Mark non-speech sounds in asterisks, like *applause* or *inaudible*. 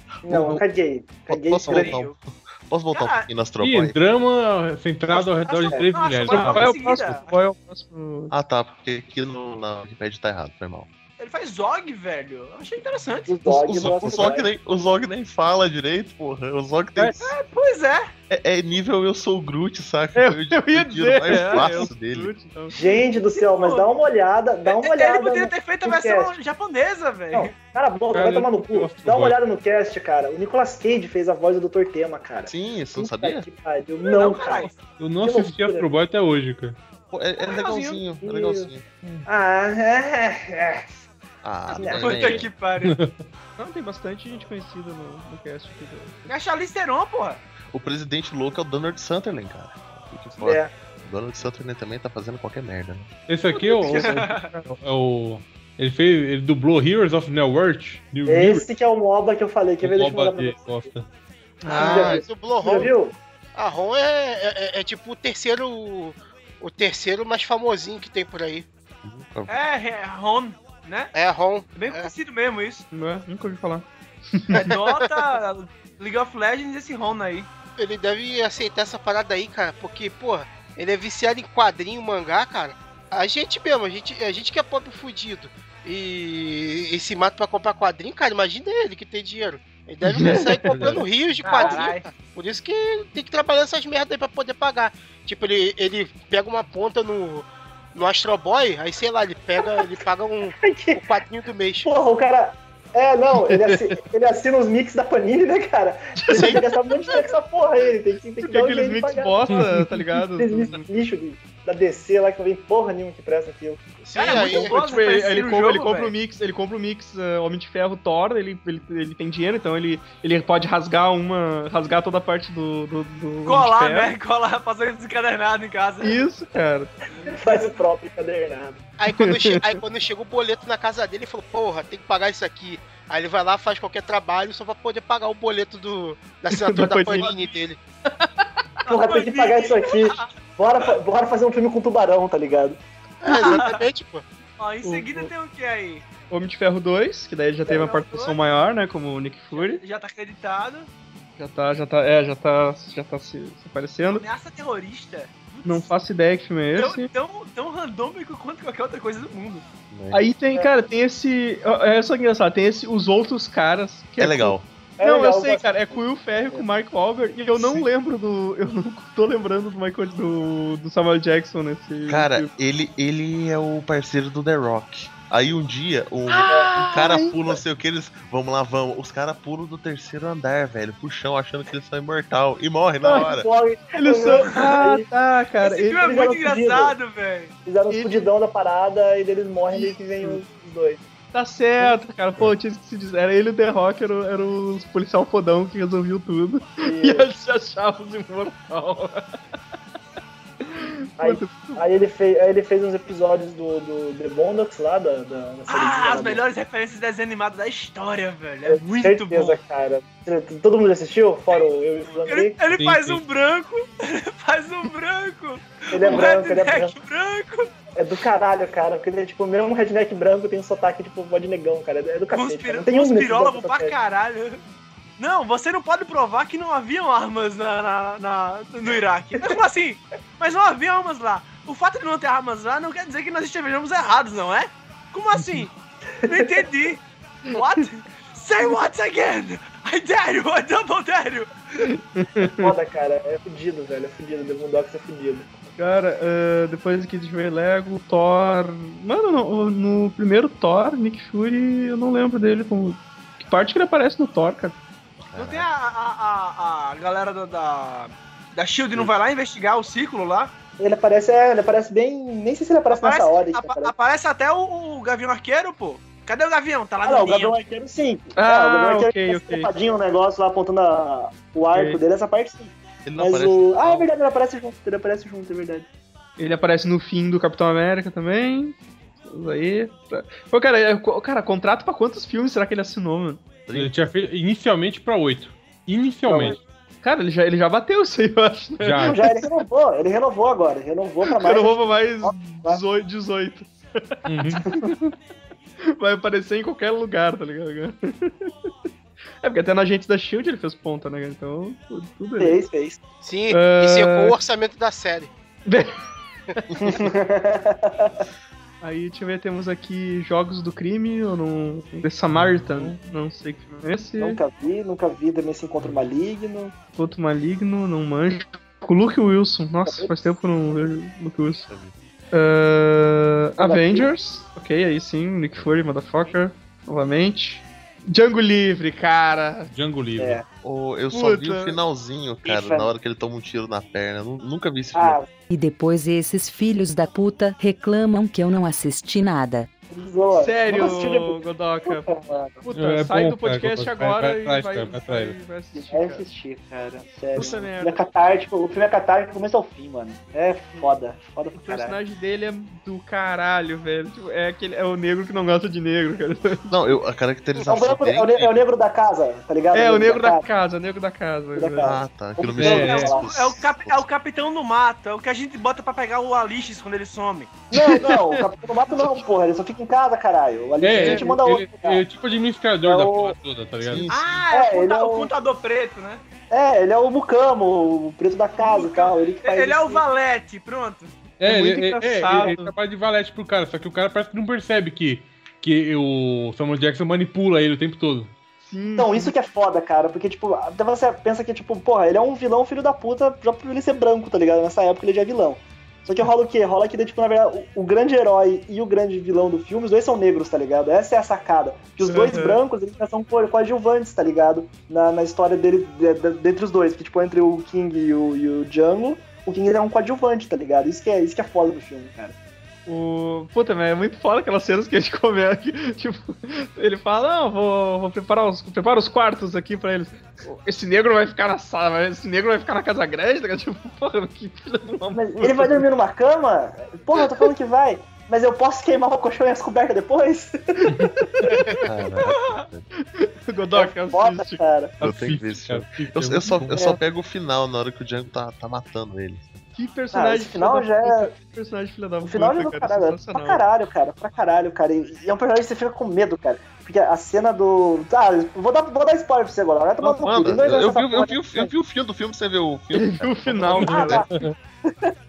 Não, Eu- caguei. Caguei Posso grande. voltar, um- posso voltar um Ah, Cara, pouquinho nas E tropas? drama centrado ao redor de Nossa, três nossa, mulheres. mano. Ah, Qual é o seguida. próximo? Qual é o próximo? Ah tá, porque aqui no, na Wikipedia tá errado, foi mal. Ele faz Zog, velho. Eu achei interessante. O O, Zog o, mostra o, Zog mais. nem, o Zog nem fala direito, porra. O Zog tem. Pois é. É, é nível eu sou o Groot, saca? Eu- Foi o eu ia tiro dizer, mais é, fácil eu- dele. Então, Gente do céu, mas dá uma olhada, dá uma olhada. É, né? é. Ele poderia no- ter feito a no versão cast. japonesa, velho. Não, cara, boca, vai Cara, tomar no eu cu. gosto do Dá uma Zog. olhada no cast, cara. O Nicolas Cage fez a voz do Dr. Tema, cara. Sim, você não Puta sabia? que pariu. Não, cara. caralho. Eu não Que assisti loucura. Astro Boy até hoje, cara. Pô, é, é legalzinho, é legalzinho. Ah, é, é. Ah, Puta Puta também. que *laughs* pariu. não, tem bastante gente conhecida no, no cast aqui. do- É a Charlize Theron, porra. O presidente louco é o Donald Sutherland, cara. Que foda. é. O Donald Sutherland também tá fazendo qualquer merda, né? Esse aqui é o, *laughs* é o- Ele fez. Ele dublou Heroes of New World. New Heroes. Esse que é o MOBA que eu falei. Quer ver? Deixa eu Oba mandar pra de você. Costa. Ah, Mas o Bloron, Já viu? a Ron é, é- é- é tipo o terceiro. O terceiro mais famosinho que tem por aí. É, é Ron, né? É a Ron. É Bem É. conhecido mesmo isso. Não é? Nunca ouvi falar. Nota League of Legends e esse Ron aí. Ele deve aceitar essa parada aí, cara. Porque, porra, ele é viciado em quadrinho, mangá, cara. A gente mesmo, a gente, a gente que é pobre fudido. e, e se mata pra comprar quadrinho, cara, imagina ele que tem dinheiro. Ele deve sair comprando rios de quadrinho. Caralho. cara. Por isso que tem que trabalhar essas merdas aí pra poder pagar. Tipo, ele, ele pega uma ponta no, no Astro Boy, aí sei lá, ele pega, ele paga *laughs* um, o quadrinho do mês. Porra, o cara. É, não, ele *laughs* assina, ele assina os mix da Panini, né, cara? Ele tem que gastar muito dinheiro com essa porra aí, ele tem, que- tem que Porque dar um aqueles jeito de mix pagar. bosta, tá ligado? Aqueles mix lixo de- da DC lá que não vem porra nenhuma que presta aquilo. Sim, Cara, é aí- *laughs* muito bom. Tipo, ele, ele Terceiro compra, ele jogo, compra o velho. mix, ele compra o mix eh, Homem de Ferro Thor, ele, ele, ele tem dinheiro, então ele, ele pode rasgar uma. rasgar toda a parte do. do, do Homem de Colar, Ferro. né? Colar, fazer desencadernado em casa. Isso, cara. Faz o próprio encadernado. Aí quando, che- aí quando chega o boleto na casa dele, ele falou, porra, tem que pagar isso aqui. Aí ele vai lá, faz qualquer trabalho, só pra poder pagar o boleto do, da assinatura Da da Panini. Panini dele. Porra, tem que pagar isso aqui. Bora, fa- bora fazer um filme com tubarão, tá ligado? É, exatamente, pô. Ó, em O- seguida o- tem o que aí? Homem de Ferro 2, que daí já teve uma Ferro participação 2. maior, né? Como o Nick Fury. Já tá acreditado. Já tá, já tá. É, já tá. Já tá se, se aparecendo. Ameaça terrorista. Não faço ideia que filme é esse. Tão, tão, tão randômico quanto qualquer outra coisa do mundo. Aí tem, cara, tem esse. É só engraçado, tem esse Os Outros Caras. Que É legal. É não, legal, eu sei, gosto. cara. É com o Will Ferry, com o Mark Wahlberg, e eu não lembro do... Eu não tô lembrando do Michael... Do, do Samuel Jackson nesse... Cara, filme. ele, ele é o parceiro do The Rock. Aí um dia, um, um cara pula, não sei o que, eles. Vamos lá, vamos. Os caras pulam do terceiro andar, velho, pro chão, achando que eles são imortal. E morre na hora. Porra, Eles são... Ah, tá, cara. é Esse Ele... filme é eles muito eram fodidos. engraçado, velho. Fizeram um Ele- fudidão da parada e deles morrem e que vem os dois. Tá certo, cara. Pô, eu tinha que se dizer. Era ele e o The Rock, era, o- era o policial fodão que resolviu tudo. E E *laughs* eles se achavam os imortal. Aí- Puta, aí, ele fez, aí ele fez uns episódios do, do The Bondox lá, da, da, da é sériezinha Ah, lá as do- melhores referências de desenho animado da história, velho. É Com muito certeza, bom. cara. Todo mundo assistiu? Fora o eu e o Flamengo. Ele, ele Sim, faz sim. um branco, *laughs* ele faz um branco, Ele é um branco, ele é branco. redneck branco, É do caralho, cara. Porque ele é tipo, mesmo um redneck branco tem um sotaque tipo voz de negão, cara. É do cacete. cara. conspira, Não tem um desses conspirólogo dessa pra série. caralho. Não, você não pode provar que não haviam armas na, na- na- no Iraque. Mas Como assim? Mas não havia armas lá. O fato de não ter armas lá não quer dizer que nós estejamos errados, não é? Como assim? Não entendi. What? Say what again? I dare you, I double dare you. Foda, cara. É fudido, velho. É fudido. The Boondocks é fudido. Cara, eh, depois aqui de ver Lego, Thor. Mano, no, no primeiro Thor, Nick Fury, eu não lembro dele como. Que parte que ele aparece no Thor, cara? Não É. tem a, a, a, a galera da, da, da Shield não vai lá investigar o círculo lá? Ele aparece, é, ele aparece bem. Nem sei se ele aparece, Aparece, tá nessa ordem. que apa- aparece. aparece até o, o Gavião Arqueiro, pô. Cadê o Gavião? Tá lá Ah, no não, o ninho. Gavião Arqueiro sim. Ah, é, o Gavião ok, tá ok. trepadinho, um negócio lá apontando a- o arco Ok. dele, essa parte sim. Ele não Mas aparece. o. Ah, é verdade, ele aparece junto. Ele aparece junto, é verdade. Ele aparece no fim do Capitão América também. Isso Aí. tá. Ô, cara, é- co- cara, contrato pra quantos filmes será que ele assinou, mano? Ele tinha feito inicialmente pra oito. Inicialmente. Cara, ele já, ele já bateu isso aí, eu acho. Né? Já. Não, *laughs* já ele renovou, ele renovou agora. Renovou *laughs* pra mais. Cara, rouba mais Ó, vai. 18, 18. Uhum. Vai aparecer em qualquer lugar, tá ligado? cara? *laughs* É porque até na gente da Shield ele fez ponta, né? cara? Então, tudo- tudo é. Fez, fez. Sim, É. e secou o orçamento da série. Aí, deixa eu ver, temos aqui Jogos do Crime, ou não. The Samaritan, não sei que filme é esse. Nunca vi, nunca vi também esse encontro maligno. Outro Maligno, não manjo. Com o Luke Wilson, nossa, faz tempo que eu não vejo o Luke Wilson. Ah, Avengers, ok, aí sim, Nick Fury, motherfucker, novamente. Django Livre, cara. Django Livre. É. Ô, eu só vi Puta. o finalzinho, cara, Pifa. na hora que ele toma um tiro na perna. Eu nu- Nunca vi esse filme. Ah, E depois esses filhos da puta reclamam que eu não assisti nada. zoa. Sério, Nunca assisti depois. Godoka. Puta, é mano. Puta, É sai bom, do podcast cara, agora vai- vai e atrás, vai, cara, vai atrás. vai- vai assistir, Vai cara. assistir, cara. Sério. Puta mano. merda. Ele é catártico, o filme é catártico do começo ao fim, mano. É foda, foda O pra caralho. personagem dele é do caralho, velho. Tipo, É, aquele, é o negro que não gosta de negro, cara. Não, eu, a É o, caracterização. branco- dele- é o ne- é o negro da casa, tá ligado? É, o negro da casa, o negro da casa. é Da velho. casa. Ah, tá. Aquilo me É, sobrou. é. É, o cap- é o capitão do mato, é o que a gente bota pra pegar o Alix quando ele some. Não, não, o Capitão do Mato não, porra. Ele só fica em casa, caralho. O Alice É, a ele, gente manda ele, outro, cara. ele é tipo administrador É da o- porra toda, tá ligado? Sim, Ah, é, É, o, ele ponta- é o o- pontador preto, né? É, ele é o Mucamo, o preto da casa e tal. Ele que faz Ele é o isso. valete, pronto. É, É ele, muito é, é, engraçado. tipo, ele- ele trabalha de valete pro cara, só que o cara parece que não percebe que que o Samuel Jackson manipula ele o tempo todo. Uhum. Então, isso que é foda, cara, porque, tipo, até você pensa que, tipo, porra, ele é um vilão filho da puta, já por ele ser branco, tá ligado? Nessa época ele já é vilão. Só que rola o quê? Rola que, daí, tipo, na verdade, o, o grande herói e o grande vilão do filme, os dois são negros, tá ligado? Essa é a sacada. Que os dois Uhum. brancos, eles já são co- coadjuvantes, tá ligado? Na, na história dele, de- de- dentre os dois, que, tipo, entre o King e o, e o Django, o King é um coadjuvante, tá ligado? Isso que é, isso que é foda do filme, cara. O... Puta, mas é muito foda aquelas cenas que a gente *laughs* começa aqui. Tipo, ele fala, não, vou, vou preparar os, preparo os quartos aqui pra eles. Esse negro vai ficar na sala, esse negro vai ficar na casa grande, tá ligado? *laughs* Tipo, porra, que filho de uma Mas ele vai dormir numa cama? Porra, eu tô falando que vai. Mas eu posso queimar o colchão e as cobertas depois? Godoc, É é Foda, assiste. cara. Ah. Tá Eu tenho que ver esse filme. Eu, É eu só, eu só pego o final na hora que o Django tá, tá matando ele. Que Ah, personagem esse final filha já da é. puta, Que personagem filha da O final é do puta, cara, caralho, é pra sensacional. caralho, cara, pra caralho, cara. E e é um personagem que você fica com medo, cara. Porque a cena do. Ah, vou dar, vou dar spoiler pra você agora, vai tomar Não, no cu. manda. Tem dois anos Eu essa vi, eu, porra. vi, o- eu vi o filme do filme, você vê o filme. E *laughs* o final, Ah, né? tá.